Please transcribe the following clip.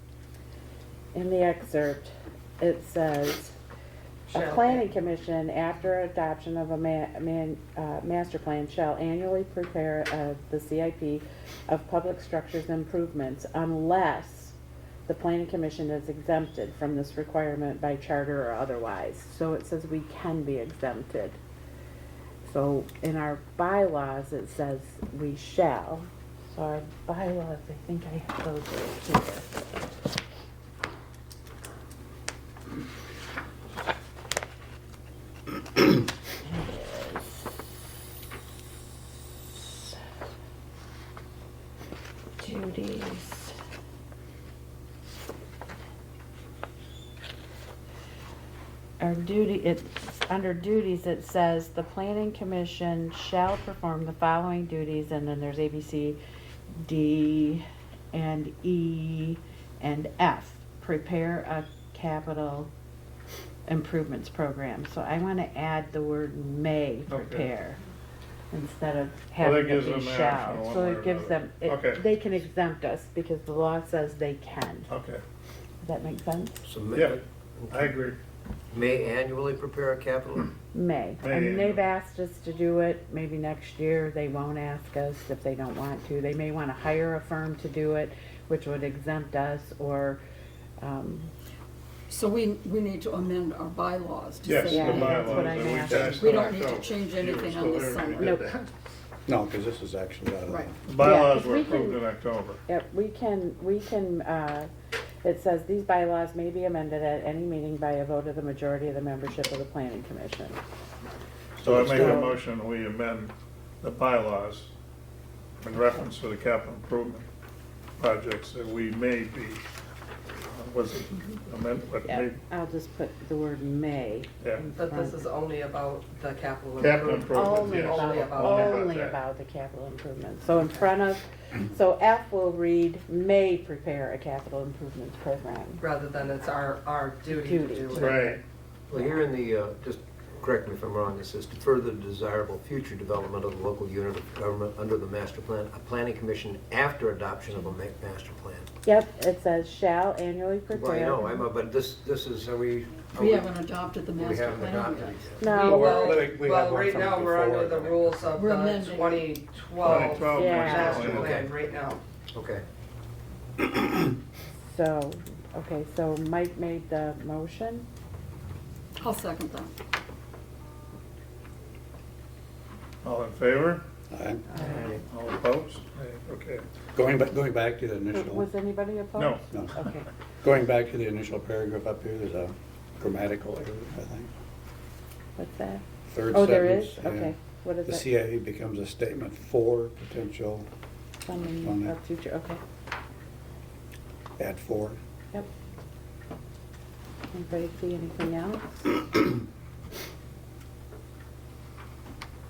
in the excerpt, it says, a Shall planning commission, after adoption of a ma- man, uh, master plan, shall annually prepare, uh, the CIP of public structures improvements unless the planning commission is exempted from this requirement by charter or otherwise. So it says we can be exempted. So in our bylaws, it says we shall. So our bylaws, I think I have those right here. Duties. Our duty, it, under duties, it says the planning commission shall perform the following duties, and then there's A, B, C, D, and E, and F. Prepare a capital improvements program, so I wanna add the word may prepare instead of Well, that having it gives be them an option shall. one So way or it gives another. them, it, Okay. they can exempt us because the law says they can. Okay, Does that make sense? So may- Yeah. I agree. May annually prepare a capital? May. May, I mean, yeah. they've asked us to do it, maybe next year, they won't ask us if they don't want to. They may wanna hire a firm to do it, which would exempt us, or, um, So we, we need to amend our bylaws to Yes, say. the Yeah, that's bylaws what I'm that we asking. passed We in don't need to October. change You were anything still on this there when we summer. did Nope. that. No, because this is actually out of Right. the, The Bylaws 'cause were we can- approved in October. yep, we can, we can, uh, it says these bylaws may be amended at any meeting by a vote of the majority of the membership of the planning commission. So I it's make a still- motion, we amend the bylaws in reference to the capital improvement projects that we may be, uh, was it amended, but Yeah, may, I'll just put the word may. yeah, in But this front. is only about the capital capital improvement. improvement, Only yes. about, Only about- only that. about the capital improvement. So in front of, so F will read, may prepare a capital improvements program. Rather than it's our, our duty to Duty. do it. Right, Well, here in the, uh, just correct me if I'm wrong, it says to further desirable future development of the local unit of government under the master plan, a planning commission after adoption of a ma- master plan. Yep, it says shall annually Well, I prepare. know, I'm, uh, but this, this is, are we? are We haven't adopted the We master haven't plan adopted yet. it yet. No, Well, well, I think we have Well, one right from now, we're before. under the rules of We're the amending. twenty twenty twelve twelve. Yeah. master Okay. plan right now. Okay. so, okay, so Mike made the motion. I'll second that. all in favor? Uh, All opposed? Okay, Going back, going back to the Was initial, anybody opposed? no, no, Okay, going back to the initial paragraph up here, there's a grammatical error, I think. what's that? Third Oh, there sentence, is? yeah. Okay, what The is it? CIA becomes a statement for potential, on Funding there. of future, okay, at for. yep. Anybody see anything else?